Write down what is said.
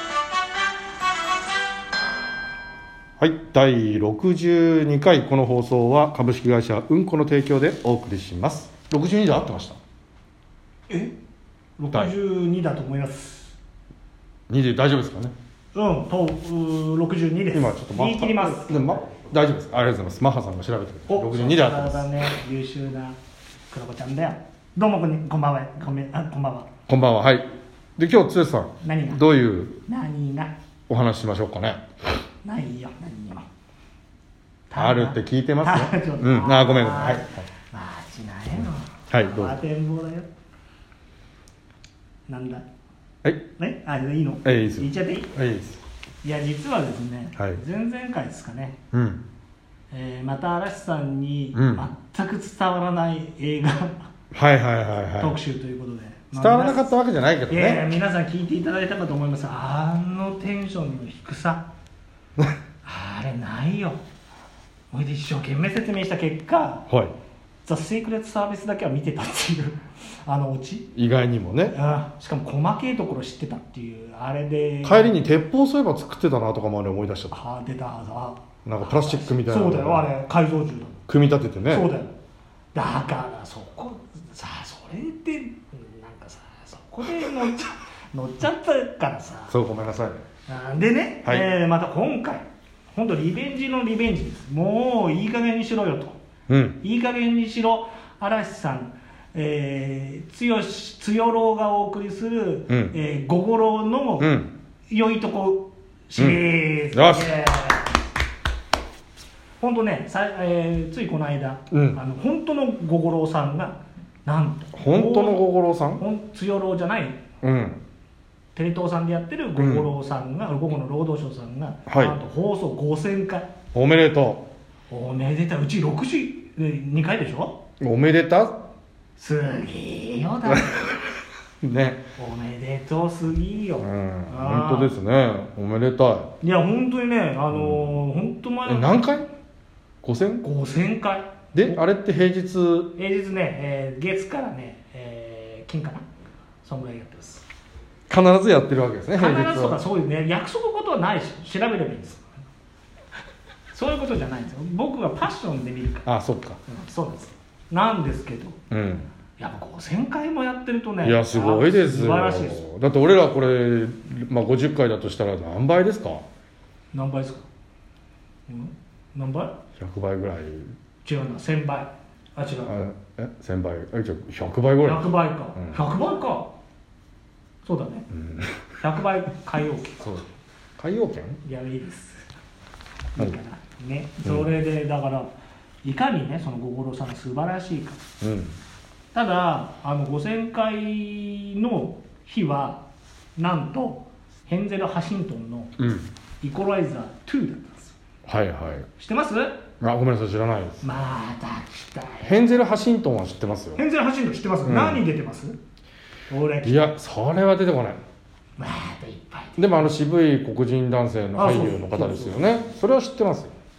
はい、第62回この放送は株式会社うんこの提供でお送りします。62で合ってました。え第62だと思います2で大丈夫ですかね。うんとうー62です今ちょっと言い切りますでもま大丈夫です。ありがとうございます。マッハさんが調べてくれて62で合ってます。体ね優秀な黒子ちゃんだよどうもこんにこんばんはこんめあこんばんはこんばんは。はい。で今日剛さん何がどういう何がお話ししましょうかね。ないよ何もあるって聞いてますあちょよ。っとうん。あごめんごめん。はい。マジなえのはいどうぞアテンボだよなんだはい。えあいいのえいいですよ言っちゃっていいはいいいです。いや実はですね、はい前々回ですかねうん。えーまた嵐さんにうん全く伝わらない映画、はいはいはいは特い。集ということで、伝わらなかったわけじゃないけどいやいやね。皆さん聞いていただいたかと思いますあのテンションの低さ あれないよほいで一生懸命説明した結果は「ザ・シークレット・サービス」だけは見てたっていう あのオチい。意外にもね。あしかも細けいところ知ってたっていうあれで帰りに鉄砲そういえば作ってたなとかまで思い出しちゃっあ出たあた。なんかプラスチックみたいな。そうだよあ。れ改造銃だ組み立ててね。そうだよだからそこさあそれでなんかさそこで乗っちゃ乗っちゃったからさそうごめんなさい。なんでね、はいえーまた今回本当リベンジのリベンジですもういい加減にしろよとうん。いい加減にしろ嵐さんえー、つよしつよろうがお送りする、うんえー、ごごろうのうん。良いとこシリーズ、うんよし本当ねさい、えーついこの間、うんあの本当のご五郎さんがなんと本当のご五郎さんほんつよろうじゃないうん。テレ東さんでやってるご五郎さんが、午後の労働省さんが、はいなんと放送5000回おめでとおめでたいうち62回でしょう。おめでたすげえ よだね。おめでとうすぎよ、うん。あー本当ですね。おめでたい。いや本当にねあのー本当前え何回 ?5000? 5000回で、あれって平日、平日ね、えー月からね、えー金かなそんぐらいやってます必ずやってるわけですね、必平日は。ずとかそういうね約束事はないし調べればいいんですそういうことじゃないんですよ僕がパッションで見るから、あ、そっか。うんそうなんですなんですけどうん。やっぱ5000回もやってるとねいやすごいですよ素晴らしいですだって俺らこれ、まあ、50回だとしたら何倍ですか何倍ですか、うん、何倍100倍ぐらい違うな1000倍あ違うあえ1000倍えじゃあ100倍ぐらい100倍か、うん100倍かそうだね、ん100倍海洋そう海洋圏いやいいですいはいいかなねそれでだからいかにねその五五郎さんが素晴らしいかうんただあの5000回の日はなんとヘンゼル・ハシントンのうん「イコライザー2」だったんですよはいはい知ってますあごめんなさい知らないですまた来たよヘンゼル・ハシントンは知ってますよヘンゼル・ハシントン知ってます、うん何に出てます俺いやそれは出てこないまたいっぱいでもあの渋い黒人男性のあ俳優の方ですよねそれは知ってますよ